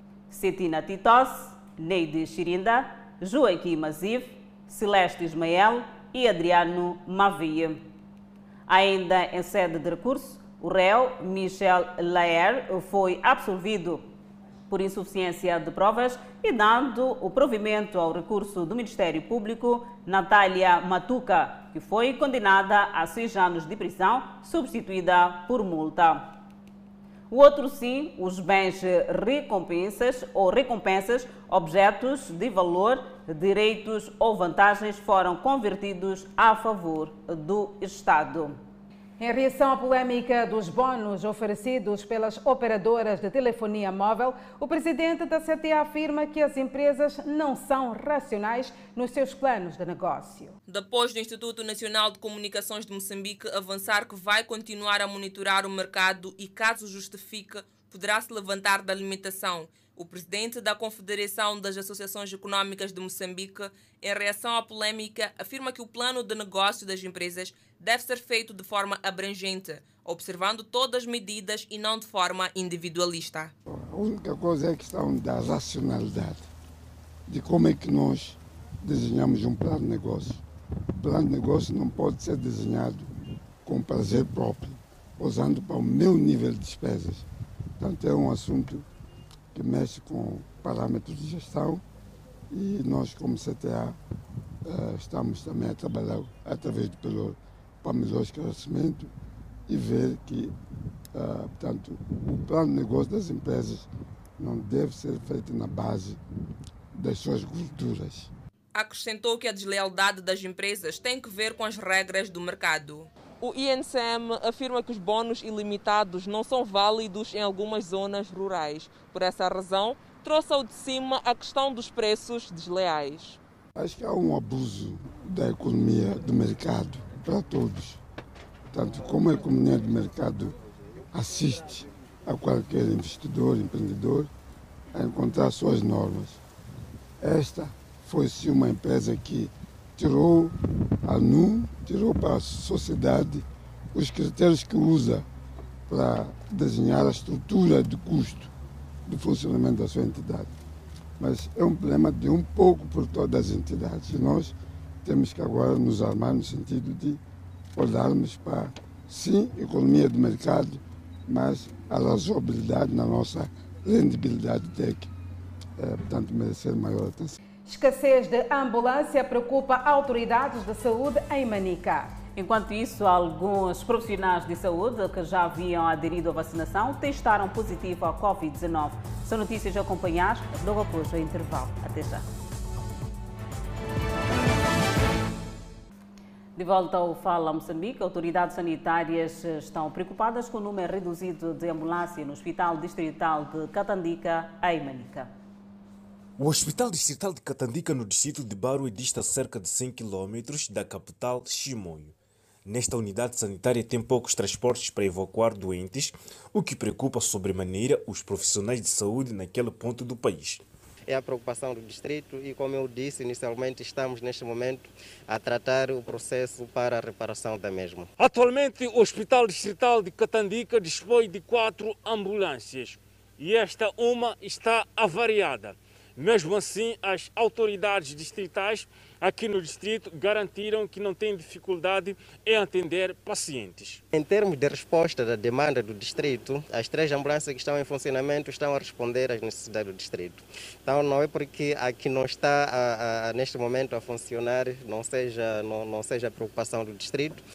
Cetina Titos, Neide Chirinda, Joaquim Mazif, Celeste Ismael e Adriano Mavia. Ainda em sede de recurso, o réu Michel Laer foi absolvido por insuficiência de provas e dando o provimento ao recurso do Ministério Público, Natália Matuca, que foi condenada a seis anos de prisão, substituída por multa. O outro sim, os bens recompensas ou recompensas, objetos de valor, direitos ou vantagens foram convertidos a favor do Estado. Em reação à polêmica dos bónus oferecidos pelas operadoras de telefonia móvel, o presidente da CTA afirma que as empresas não são racionais nos seus planos de negócio. Depois do Instituto Nacional de Comunicações de Moçambique avançar que vai continuar a monitorar o mercado e, caso justifique, poderá se levantar da limitação. O presidente da Confederação das Associações Econômicas de Moçambique, em reação à polêmica, afirma que o plano de negócio das empresas deve ser feito de forma abrangente, observando todas as medidas e não de forma individualista. A única coisa é a questão da racionalidade, de como é que nós desenhamos um plano de negócio. O plano de negócio não pode ser desenhado com prazer próprio, usando para o meu nível de despesas. Portanto, é um assunto que mexe com parâmetros de gestão e nós, como CTA, eh, estamos também a trabalhar através do pelo para melhor esclarecimento e ver que, uh, portanto, o plano de negócio das empresas não deve ser feito na base das suas culturas. Acrescentou que a deslealdade das empresas tem que ver com as regras do mercado. O INCM afirma que os bônus ilimitados não são válidos em algumas zonas rurais. Por essa razão, trouxe ao de cima a questão dos preços desleais. Acho que há um abuso da economia do mercado para todos. Tanto como a economia de mercado assiste a qualquer investidor, empreendedor, a encontrar suas normas. Esta foi sim uma empresa que tirou a NU, tirou para a sociedade os critérios que usa para desenhar a estrutura de custo do funcionamento da sua entidade. Mas é um problema de um pouco por todas as entidades. E nós temos que agora nos armar no sentido de olharmos para, sim, economia de mercado, mas a razoabilidade na nossa rendibilidade que, é, portanto, merecer maior atenção. Escassez de ambulância preocupa autoridades de saúde em Manica. Enquanto isso, alguns profissionais de saúde que já haviam aderido à vacinação testaram positivo à Covid-19. São notícias a acompanhar logo após o intervalo. Até já. De volta ao Fala Moçambique, autoridades sanitárias estão preocupadas com o número reduzido de ambulância no Hospital Distrital de Catandica, em Manica. O Hospital Distrital de Catandica, no distrito de Barua, dista cerca de 100 km da capital Chimoio. Nesta unidade sanitária tem poucos transportes para evacuar doentes, o que preocupa sobremaneira os profissionais de saúde naquele ponto do país. É a preocupação do distrito e, como eu disse inicialmente, estamos neste momento a tratar o processo para a reparação da mesma. Atualmente, o Hospital Distrital de Catandica dispõe de quatro ambulâncias e esta uma está avariada. Mesmo assim, as autoridades distritais aqui no distrito garantiram que não têm dificuldade em atender pacientes. Em termos de resposta da demanda do distrito, as três ambulâncias que estão em funcionamento estão a responder às necessidades do distrito. Então não é porque a que não está a, a, neste momento a funcionar não seja, não, não seja a preocupação do distrito.